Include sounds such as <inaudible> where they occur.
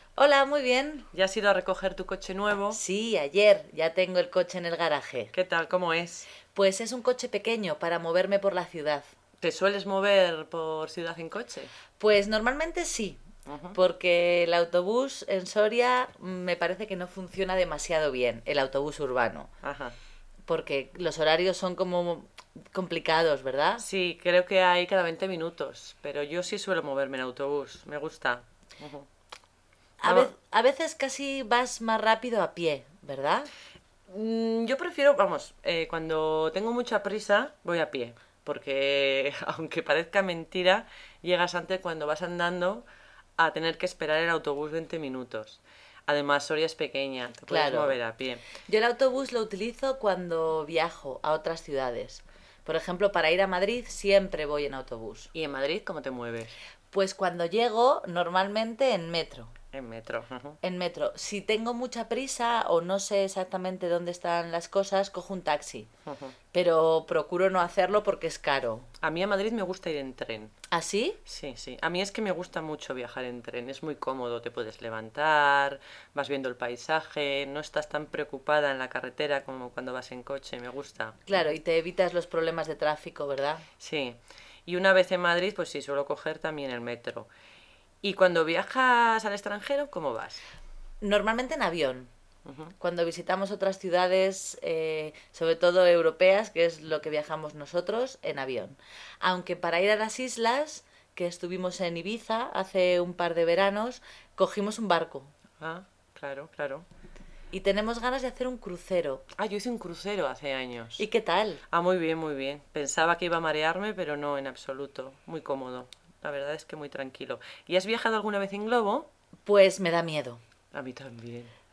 Hola, muy bien. ¿Ya has ido a recoger tu coche nuevo? Sí, ayer ya tengo el coche en el garaje. ¿Qué tal? ¿Cómo es? Pues es un coche pequeño para moverme por la ciudad. ¿Te sueles mover por ciudad en coche? Pues normalmente sí, Ujú. porque el autobús en Soria mm, me parece que no funciona demasiado bien, el autobús urbano, Ajá. porque los horarios son como complicados, ¿verdad? Sí, creo que hay cada 20 minutos, pero yo sí suelo moverme en autobús, me gusta. Ujú. A, No. vez- a veces casi vas más rápido a pie, ¿verdad? Mm, Yo prefiero, vamos, eh, cuando tengo mucha prisa, voy a pie. Porque, <laughs> aunque parezca mentira, llegas antes cuando vas andando a tener que esperar el autobús 20 minutos. Además, Soria es pequeña, te puedes Claro. mover a pie. Yo el autobús lo utilizo cuando viajo a otras ciudades. Por ejemplo, para ir a Madrid siempre voy en autobús. ¿Y en Madrid cómo te mueves? Pues cuando llego, normalmente en metro. En metro. ujú. En metro. Si tengo mucha prisa o no sé exactamente dónde están las cosas, cojo un taxi. Ujú. Pero procuro no hacerlo porque es caro. A mí a Madrid me gusta ir en tren. ¿Así? Sí, sí. A mí es que me gusta mucho viajar en tren. Es muy cómodo, te puedes levantar, vas viendo el paisaje, no estás tan preocupada en la carretera como cuando vas en coche. Me gusta. Claro, y te evitas los problemas de tráfico, ¿verdad? Sí, y una vez en Madrid, pues sí, suelo coger también el metro. ¿Y cuando viajas al extranjero, cómo vas? Normalmente en avión. Ujú. Cuando visitamos otras ciudades, eh, sobre todo europeas, que es lo que viajamos nosotros, en avión. Aunque para ir a las islas, que estuvimos en Ibiza hace un par de veranos, cogimos un barco. Ah, claro, claro. Y tenemos ganas de hacer un crucero. Ah, yo hice un crucero hace años. ¿Y qué tal? Ah, muy bien, muy bien. Pensaba que iba a marearme, pero no, en absoluto. Muy cómodo. La verdad es que muy tranquilo. ¿Y has viajado alguna vez en globo? Pues me da miedo. A mí también.